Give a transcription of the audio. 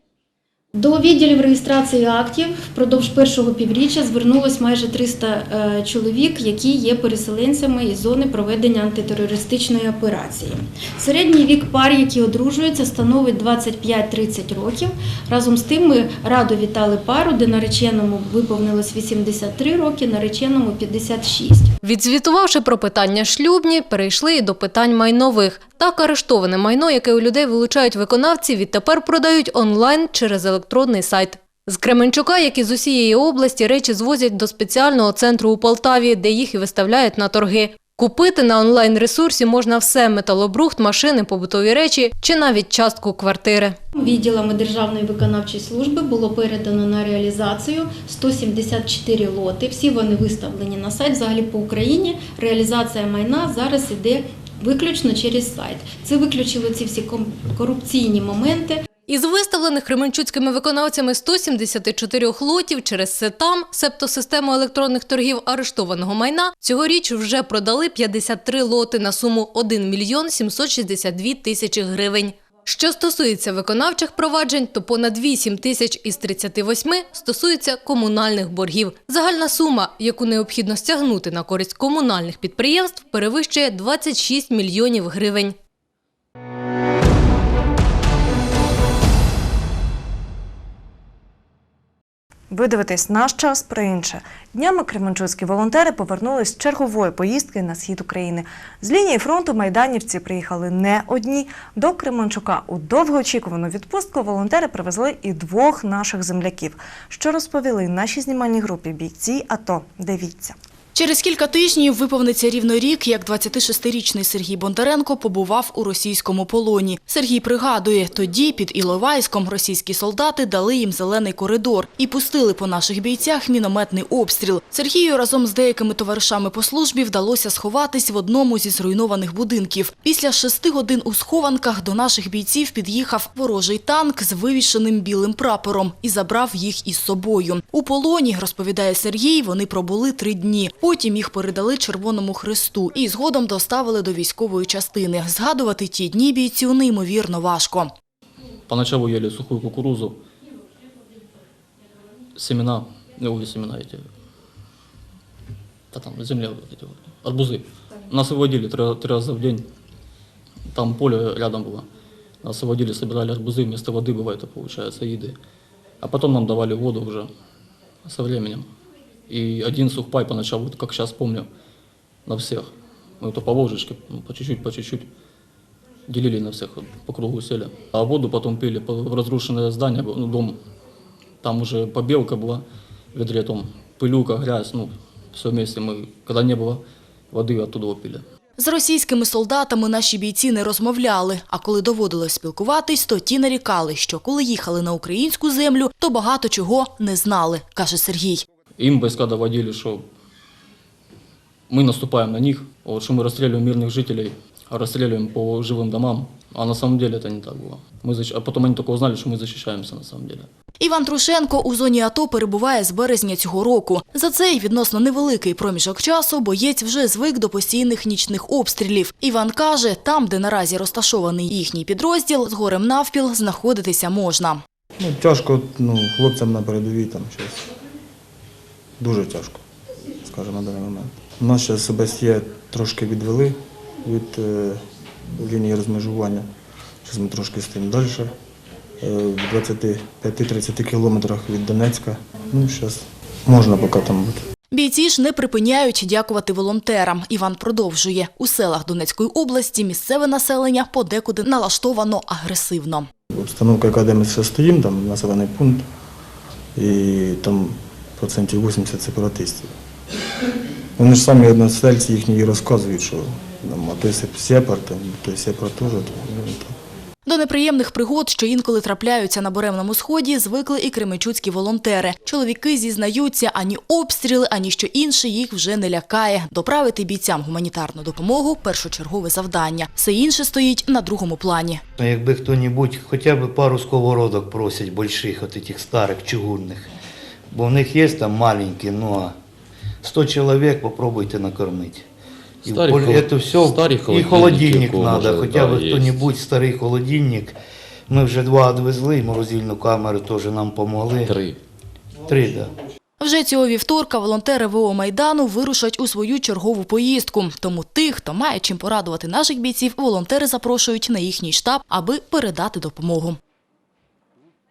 До відділів реєстрації актів впродовж першого півріччя звернулось майже 300 е, чоловік, які є переселенцями із зони проведення антитерористичної операції. Середній вік пар, які одружуються, становить 25-30 років. Разом з тим ми радо вітали пару, де нареченому виповнилось 83 роки, нареченому 56. Відзвітувавши про питання шлюбні, перейшли і до питань майнових. Так арештоване майно, яке у людей вилучають виконавці, відтепер продають онлайн через електронний сайт. З Кременчука, як і з усієї області, речі звозять до спеціального центру у Полтаві, де їх і виставляють на торги. Купити на онлайн-ресурсі можна все – металобрухт, машини, побутові речі чи навіть частку квартири. Відділами Державної виконавчої служби було передано на реалізацію 174 лоти. Всі вони виставлені на сайт. Взагалі по Україні реалізація майна зараз іде виключно через сайт. Це виключило ці всі корупційні моменти. Із виставлених кременчуцькими виконавцями 174 лотів через СЕТАМ, себто систему електронних торгів арештованого майна, цьогоріч вже продали 53 лоти на суму 1 мільйон 762 тисячі гривень. Що стосується виконавчих проваджень, то понад 8 тисяч із 38 стосується комунальних боргів. Загальна сума, яку необхідно стягнути на користь комунальних підприємств, перевищує 26 мільйонів гривень. Ви дивитесь наш час про інше. Днями кременчуцькі волонтери повернулись з чергової поїздки на схід України. З лінії фронту майданівці приїхали не одні. До Кременчука у довгоочікувану відпустку волонтери привезли і двох наших земляків. Що розповіли нашій знімальній групі бійці АТО. Дивіться. Через кілька тижнів виповниться рівно рік, як 26-річний Сергій Бондаренко побував у російському полоні. Сергій пригадує, тоді під Іловайськом російські солдати дали їм зелений коридор і пустили по наших бійцях мінометний обстріл. Сергію разом з деякими товаришами по службі вдалося сховатись в одному зі зруйнованих будинків. Після шести годин у схованках до наших бійців під'їхав ворожий танк з вивішеним білим прапором і забрав їх із собою. У полоні, розповідає Сергій, вони пробули три дні. Потім їх передали Червоному Христу і згодом доставили до військової частини. Згадувати ті дні бійцю неймовірно важко. Поначалу їли суху кукурузу, семена, ну, ой, семена эти, та там земля, эти, арбузы. Нас виводили три, три рази в день, там поле рядом було. Нас виводили, збирали арбузи, місто води буває, виходить, їди. А потім нам давали воду вже со временем. И один сухпай поначалу, как сейчас помню, на всех. Ну, то по ложечке, ну, по чуть-чуть, по чуть-чуть делили на всех, по кругу сели. А воду потом пили в разрушенное здание, ну, дом. Там уже побелка была в ведре, там пылюка, грязь, ну, все вместе. Мы, когда не было воды, оттуда пили. З російськими солдатами наші бійці не розмовляли. А коли доводилось спілкуватись, то ті нарікали, що коли їхали на українську землю, то багато чого не знали, каже Сергій. Им войска доводили, что мы наступаем на них, вот, что мы расстреливаем мирных жителей, розстрілюємо по живим домам. А на самом деле это не так було. Ми защ... а потім вони тільки узнали, що ми захищаємося на самом деле. Іван Трушенко у зоні АТО перебуває з березня цього року. За цей відносно невеликий проміжок часу боєць вже звик до постійних нічних обстрілів. Іван каже, там, де наразі розташований їхній підрозділ, з горем навпіл знаходитися можна. Ну, Тяжко ну, хлопцям на передовій там щось. Дуже тяжко, скажімо, на даний момент. У нас зараз ОБСЄ трошки відвели від е, лінії розмежування. Зараз ми трошки стоїмо далі, е, в 25-30 кілометрах від Донецька. Ну, зараз можна поки там бути. Бійці ж не припиняють дякувати волонтерам. Іван продовжує. У селах Донецької області місцеве населення подекуди налаштовано агресивно. Обстановка, яка де ми все стоїмо, там населений пункт, і там процентів 80 сепаратистів. Вони ж самі односельці їхні і розказують, що там, а той сеп- сепар, там, той сепар теж. Ну. До неприємних пригод, що інколи трапляються на Буремному сході, звикли і кременчуцькі волонтери. Чоловіки зізнаються, ані обстріли, ані що інше їх вже не лякає. Доправити бійцям гуманітарну допомогу – першочергове завдання. Все інше стоїть на другому плані. Якби хто-небудь хоча б пару сковородок просять больших, от этих старих чугунних. Бо в них є там маленькі, ну а 100 чоловік попробуйте накормити. І Старі холод- это все, старі і холодильник треба, хоча б хто-небудь старий холодильник. Ми вже два відвезли, і морозильну камеру теж нам допомогли. Три. Три, так. Да. Вже цього вівторка волонтери ВО Майдану вирушать у свою чергову поїздку. Тому тих, хто має чим порадувати наших бійців, волонтери запрошують на їхній штаб, аби передати допомогу.